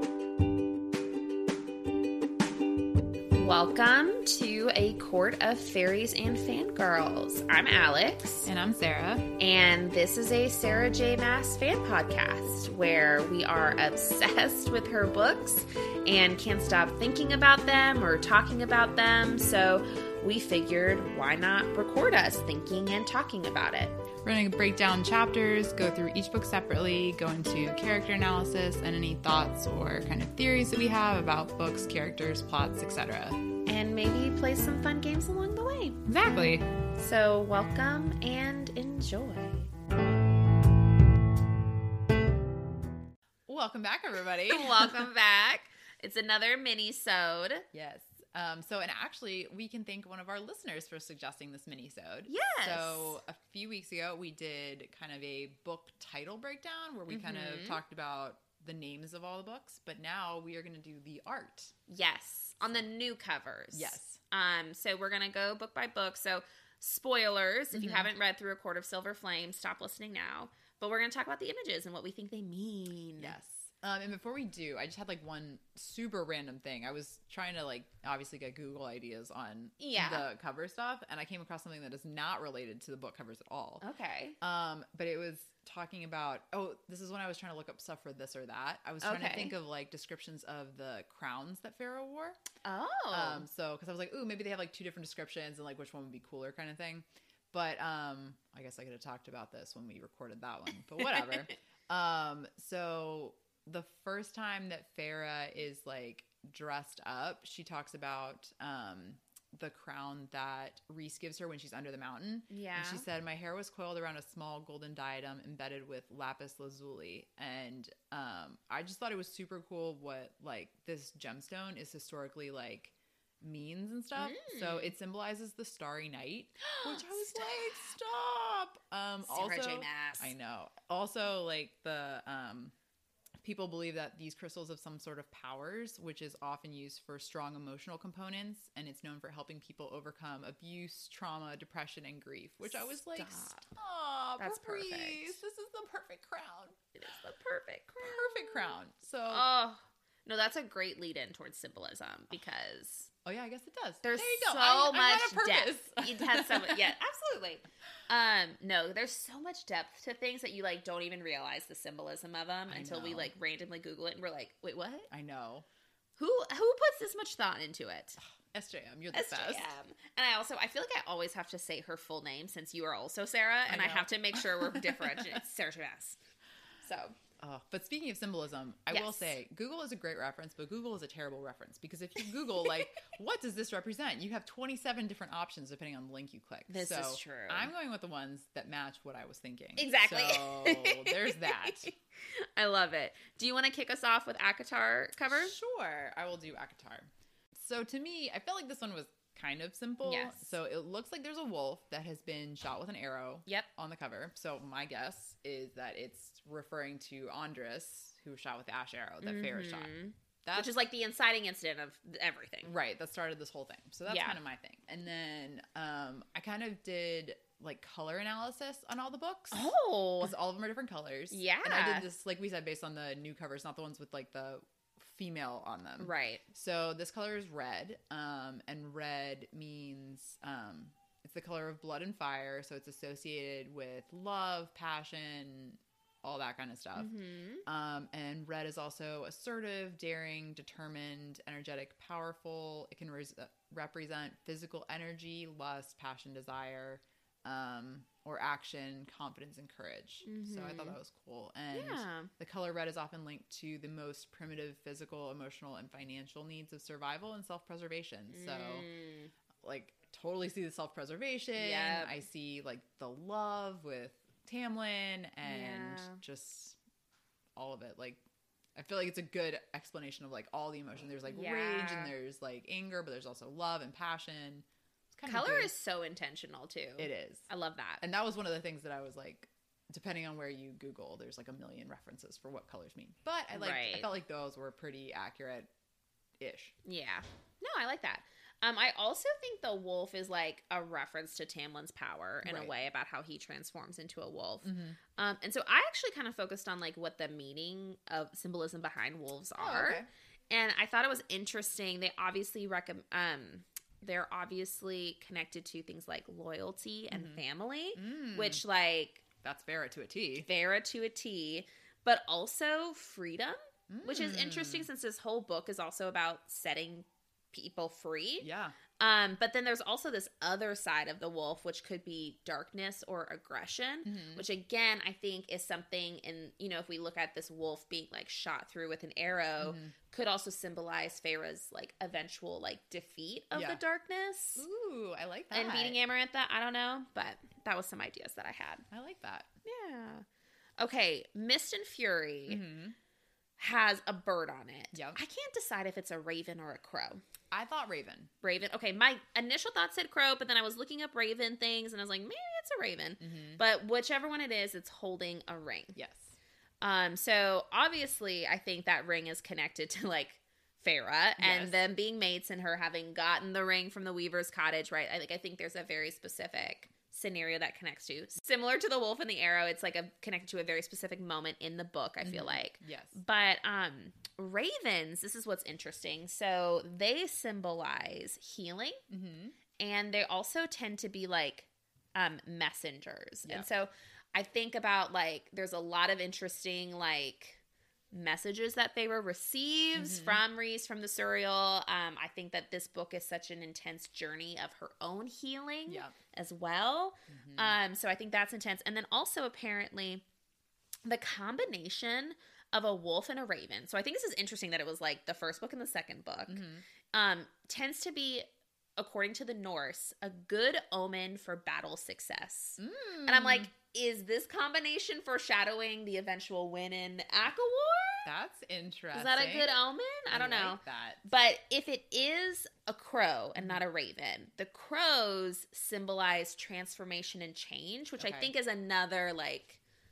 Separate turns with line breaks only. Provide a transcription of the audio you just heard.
Welcome to A Court of Fairies and Fangirls. I'm Alex,
And I'm Sarah.
and this is a Sarah J. Mass fan podcast where we are obsessed with her books and can't stop thinking about them or talking about them. So we figured why not record us thinking and talking about it?
We're going to break down chapters, go through each book separately, go into character analysis and any thoughts or kind of theories that we have about books, characters, plots, etc.
And maybe play some fun games along the way.
Exactly.
So welcome and enjoy.
Welcome back, everybody.
welcome back. It's another mini-sode.
yes. Um, so, and actually, we can thank one of our listeners for suggesting this mini-sode.
Yes.
So, a few weeks ago, we did kind of a book title breakdown where we kind
Mhm.
of talked about the names of all the books, but now we are going to do the art.
Yes, on the new covers.
Yes.
Um, so we're gonna go book by book. So spoilers, if you
Mhm.
haven't read through A Court of Silver Flame, stop listening now. But we're gonna talk about the images and what we think they mean.
Yes. Um, and before we do, I just had like one super random thing. I was trying to like obviously get Google ideas on
Yeah.
the cover stuff, and I came across something that is not related to the book covers at all.
Okay.
Um, but it was talking about oh, this is when I was trying to look up stuff for this or that. I was trying
Okay.
to think of like descriptions of the crowns that Pharaoh wore.
Oh.
Um, so because I was like, ooh, maybe they have like two different descriptions and like which one would be cooler kind of thing. But um, I guess I could have talked about this when we recorded that one, but whatever. um, so the first time that Farah is like dressed up, she talks about um the crown that Reese gives her when she's under the mountain.
yeah.
And she said, My hair was coiled around a small golden diadem embedded with lapis lazuli. And um, I just thought it was super cool what like this gemstone is historically like means and stuff. So
Mm.
it symbolizes the starry night, which I was like, stop. Um
Sarah
also
J. Mass.
I know. Also like the um people believe that these crystals have some sort of powers, which is often used for strong emotional components, and it's known for helping people overcome abuse, trauma, depression, and grief. Which I was like,
Stop.
stop.
That's
Reese,
perfect.
This is the perfect crown.
It is the perfect crown.
Perfect crown. So,
Oh. No, that's a great lead in towards symbolism because
oh yeah, I guess it does.
There's
there you go.
so
I- I'm on a
much
purpose.
depth. It has so much, yeah, absolutely. Um, no, there's so much depth to things that you like don't even realize the symbolism of them
I
until we
know.
like randomly Google it and we're like, wait, what?
I know.
Who who puts this much thought into it?
SJM, you're Oh, the
SJM.
best.
And I also I feel like I always have to say her full name since you are also Sarah,
I
and I,
know.
have to make sure we're differentiating Sarah Chavez. So
Oh, but speaking of symbolism, I will
Yes.
say Google is a great reference, but Google is a terrible reference because if you Google like what does this represent, you have 27 different options depending on the link you click.
This
so
is true.
I'm going with the ones that match what I was thinking.
Exactly.
So there's that.
I love it. Do you want to kick us off with Akatar cover?
Sure, I will do Akatar. So to me, I felt like this one was kind of simple.
Yes.
So it looks like there's a wolf that has been shot with an arrow
Yep.
on the cover. So my guess is that it's referring to Andres, who was shot with the ash arrow that Fair shot.
Mhm.
That's
which is like the inciting incident of everything.
Right, that started this whole thing. So that's
Yeah.
kind of my thing. And then um, I kind of did like color analysis on all the books.
Oh,
Because all of them are different colors. And I
Yeah.
did this, like we said, based on the new covers, not the ones with like the female on them.
right.
So this color is red. Um, and red means um, it's the color of blood and fire. So it's associated with love, passion, all that kind of stuff.
Mhm.
Um, and red is also assertive, daring, determined, energetic, powerful. It can res- uh, represent physical energy, lust, passion, desire, um, or action, confidence, and courage. So I thought
Mhm.
that was cool. And
Yeah.
the color red is often linked to the most primitive physical, emotional, and financial needs of survival and self preservation. So
Mm.
like totally see the self preservation.
Yep.
I see like the love with Tamlin and
Yeah.
just all of it. Like I feel like it's a good explanation of like all the emotion. There's like rage
Yeah.
and there's like anger, but there's also love and passion. It's kind
Color
good-
is so intentional too.
it is,
I love that.
and that was one of the things that I was like, depending on where you Google, there's like a million references for what colors mean. But I like I
Right.
felt like those were pretty accurate, ish.
Yeah. No, I like that. Um, I also think the wolf is like a reference to Tamlin's power in
Right.
a way about how he transforms into a wolf.
Mm-hmm.
Um, and so I actually kind of focused on like what the meaning of symbolism behind wolves
Oh,
are, and I thought it was interesting. They obviously recommend. Um, they're obviously connected to things like loyalty and
Mhm.
family,
Mm,
which like
that's Vera to a T.
Vera to a T, but also freedom, which is
Mm.
interesting since this whole book is also about setting people free.
Yeah,
Um, but then there's also this other side of the wolf, which could be darkness or aggression,
Mhm.
which again I think is something. And you know, if we look at this wolf being like shot through with an arrow,
Mhm.
could also symbolize Feyre's like eventual like defeat of
Yeah.
the darkness
Ooh, I like that.
and beating Amarantha. I don't know, but that was some ideas that I had.
I like that.
Yeah. Okay, Mist and Fury
hmm
has a bird on it.
Yep.
I can't decide if it's a raven or a crow.
I thought Raven.
Raven. Okay, my initial thought said crow, but then I was looking up raven things and I was like, maybe it's a raven.
Mm-hmm.
But whichever one it is, it's holding a ring.
Yes.
Um, so obviously, I think that ring is connected to like Farah and
Yes.
them being mates and her having gotten the ring from the Weaver's cottage, right? I like I think there's a very specific scenario that connects to similar to the wolf and the arrow. It's like a connected to a very specific moment in the book. I feel
Mhm.
like.
Yes.
But um ravens, this is what's interesting. So they symbolize healing
Mm-hmm.
and they also tend to be like um messengers.
Yeah.
And so I think about like there's a lot of interesting like messages that Feyre receives
Mhm.
from Reese from the Surreal. Um I think that this book is such an intense journey of her own healing
Yeah.
as well.
Mhm.
Um, so I think that's intense. And then also apparently the combination of a wolf and a raven. So I think this is interesting that it was like the first book and the second book.
Mhm.
Um, tends to be, according to the Norse, a good omen for battle success. And I'm like,
Mm,
is this combination foreshadowing the eventual win in Akawar?
Mm. that's interesting.
Is that a good omen? I don't know.
like that.
But if it is a crow and not a raven, the crows symbolize transformation and change, which
Okay.
I think is another like